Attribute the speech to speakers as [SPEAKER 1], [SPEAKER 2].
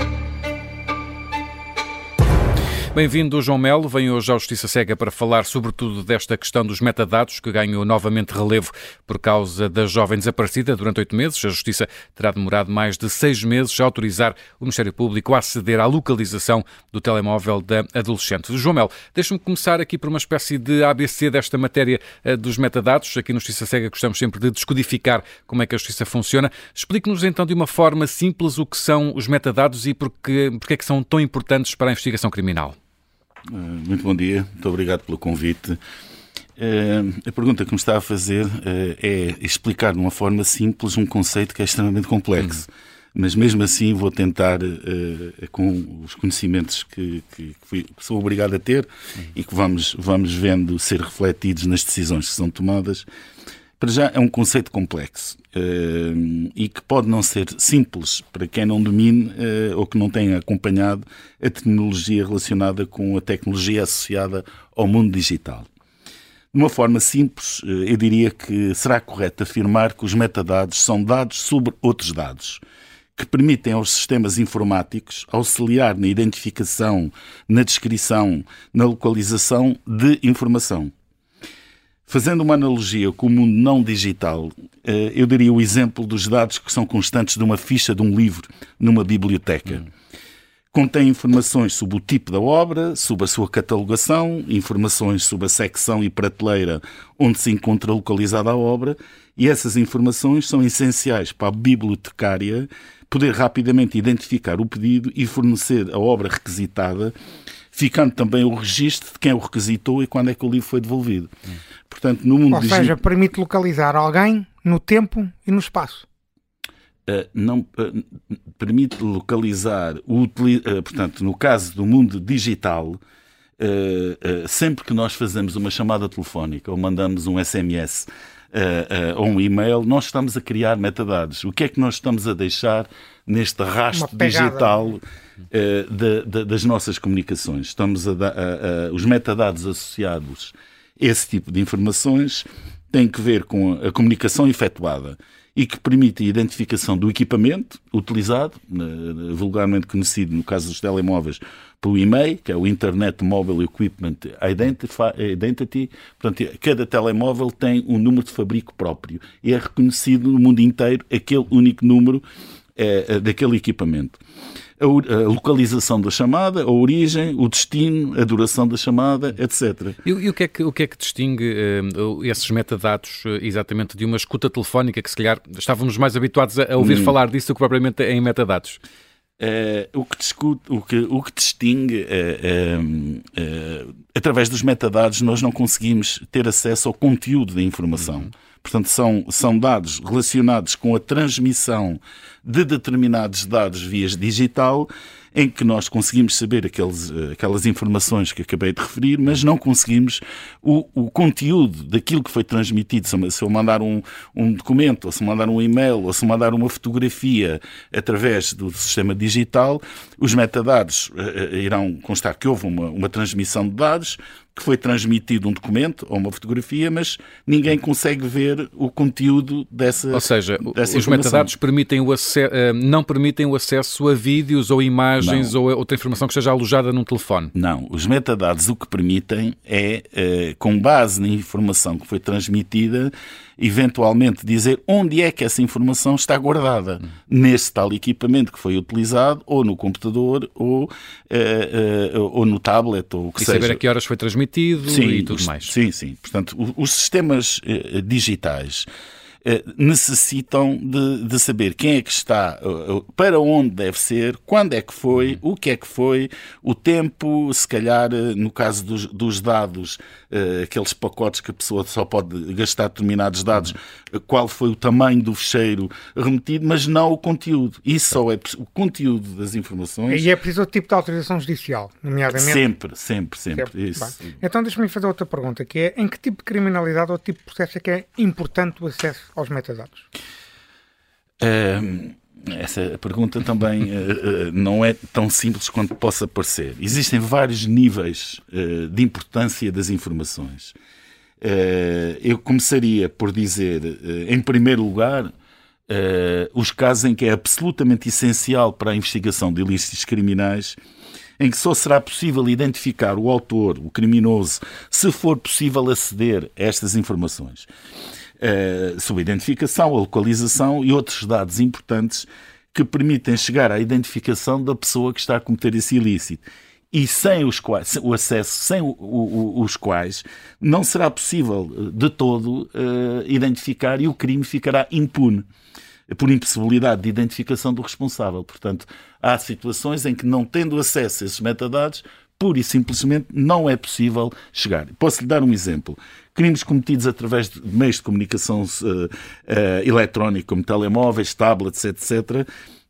[SPEAKER 1] Bem-vindo, João Melo. Vem hoje à Justiça Cega para falar sobretudo desta questão dos metadados, que ganham novamente relevo por causa da jovem desaparecida durante oito meses. A Justiça terá demorado mais de seis meses a autorizar o Ministério Público a aceder à localização do telemóvel da adolescente. João Melo, deixe-me começar aqui por uma espécie de ABC desta matéria eh, dos metadados. Aqui no Justiça Cega gostamos sempre de descodificar como é que a Justiça funciona. Explique-nos então de uma forma simples o que são os metadados e porque, porque é que são tão importantes para a investigação criminal.
[SPEAKER 2] Eh, muito bom dia, muito obrigado pelo convite. Eh, a pergunta que me está a fazer eh, é explicar de uma forma simples um conceito que é extremamente complexo. Uhum. Mas mesmo assim vou tentar, com os conhecimentos que, que, que, sou obrigado a ter uhum. e que vamos, vamos vendo ser refletidos nas decisões que são tomadas, para já é um conceito complexo uh, e que pode não ser simples para quem não domine uh, ou que não tenha acompanhado a tecnologia relacionada com a tecnologia associada ao mundo digital. De uma forma simples, uh, eu diria que será correto afirmar que os metadados são dados sobre outros dados que permitem aos sistemas informáticos auxiliar na identificação, na descrição, na localização de informação. Fazendo uma analogia com o mundo não digital, eh, eu daria o exemplo dos dados que são constantes de uma ficha de um livro numa biblioteca. Contém informações sobre o tipo da obra, sobre a sua catalogação, informações sobre a secção e prateleira onde se encontra localizada a obra, e essas informações são essenciais para a bibliotecária poder rapidamente identificar o pedido e fornecer a obra requisitada, ficando também o registro de quem o requisitou e quando é que o livro foi devolvido. Hum.
[SPEAKER 3] Portanto, no mundo Ou seja, permite localizar alguém no tempo e no espaço.
[SPEAKER 2] Uh, não uh, permite localizar o uh, portanto no caso do mundo digital sempre que nós fazemos uma chamada telefónica ou mandamos um SMS ou um e-mail nós estamos a criar metadados. O que é que nós estamos a deixar neste rastro digital de, de, das nossas comunicações? Estamos a, a, a os metadados associados esse tipo de informações tem que ver com a comunicação efetuada e que permite a identificação do equipamento utilizado, vulgarmente conhecido no caso dos telemóveis pelo e-mail, que é o Internet Mobile Equipment Identity. Portanto, cada telemóvel tem um número de fabrico próprio e é reconhecido no mundo inteiro aquele único número é, daquele equipamento a, localização da chamada, a origem, o destino, a duração da chamada, etc.
[SPEAKER 1] E, e o, que é que, o que é que distingue uh, esses metadados uh, exatamente de uma escuta telefónica que se calhar estávamos mais habituados a, a ouvir hum. falar disso do que propriamente em metadados?
[SPEAKER 2] Uh, o, que discute, o, que, o que distingue, através dos metadados, nós não conseguimos ter acesso ao conteúdo da informação. Uhum. Portanto, são, são dados relacionados com a transmissão de determinados dados via digital em que nós conseguimos saber aqueles, eh, aquelas informações que acabei de referir, mas não conseguimos o, o conteúdo daquilo que foi transmitido. Se eu mandar um, um documento, ou se mandar um e-mail, ou se mandar uma fotografia através do sistema digital, os metadados uh, irão constar que houve uma, uma transmissão de dados, que foi transmitido um documento ou uma fotografia, mas ninguém consegue ver o conteúdo dessa
[SPEAKER 1] Ou seja, dessa os metadados permitem o não permitem o acesso a vídeos ou imagens imagens não. ou outra informação que esteja alojada num telefone?
[SPEAKER 2] Não. Os metadados o que permitem é, eh, com base na informação que foi transmitida, eventualmente dizer onde é que essa informação está guardada hum. nesse tal equipamento que foi utilizado, ou no computador, ou, uh, uh, ou no tablet, ou o que
[SPEAKER 1] e
[SPEAKER 2] seja.
[SPEAKER 1] saber a que horas foi transmitido sim, e tudo mais.
[SPEAKER 2] Sim, sim. Portanto, os, sistemas uh, digitais eh, necessitam de, de, saber quem é que está, eh, para onde deve ser, quando é que foi, uhum. o que é que foi, o tempo, se calhar, no caso dos, dos dados, aqueles pacotes que a pessoa só pode gastar determinados dados, uhum. qual foi o tamanho do fecheiro remetido, mas não o conteúdo. Isso só é o conteúdo das informações.
[SPEAKER 3] E é preciso o tipo de autorização judicial, nomeadamente.
[SPEAKER 2] Sempre, sempre, sempre. sempre. Isso.
[SPEAKER 3] Então deixa-me fazer outra pergunta, que é em que tipo de criminalidade ou tipo de processo é que é importante o acesso aos metadados?
[SPEAKER 2] Um, essa pergunta também uh, uh, não é tão simples quanto possa parecer. Existem vários níveis uh, de importância das informações. eu começaria por dizer, em primeiro lugar, os casos em que é absolutamente essencial para a investigação de ilícitos criminais em que só será possível identificar o autor, o criminoso, se for possível aceder a estas informações. Uh, sobre a identificação, a localização e outros dados importantes que permitem chegar à identificação da pessoa que está a cometer esse ilícito e sem os quais, o acesso sem o, o, os quais não será possível eh, de todo uh, identificar e o crime ficará impune por impossibilidade de identificação do responsável. Portanto, há situações em que, não tendo acesso a esses metadados, pura e simplesmente não é possível chegar. Posso lhe dar um exemplo. Crimes cometidos através de meios de comunicação uh, uh, eletrónica, como telemóveis, tablets, etc.,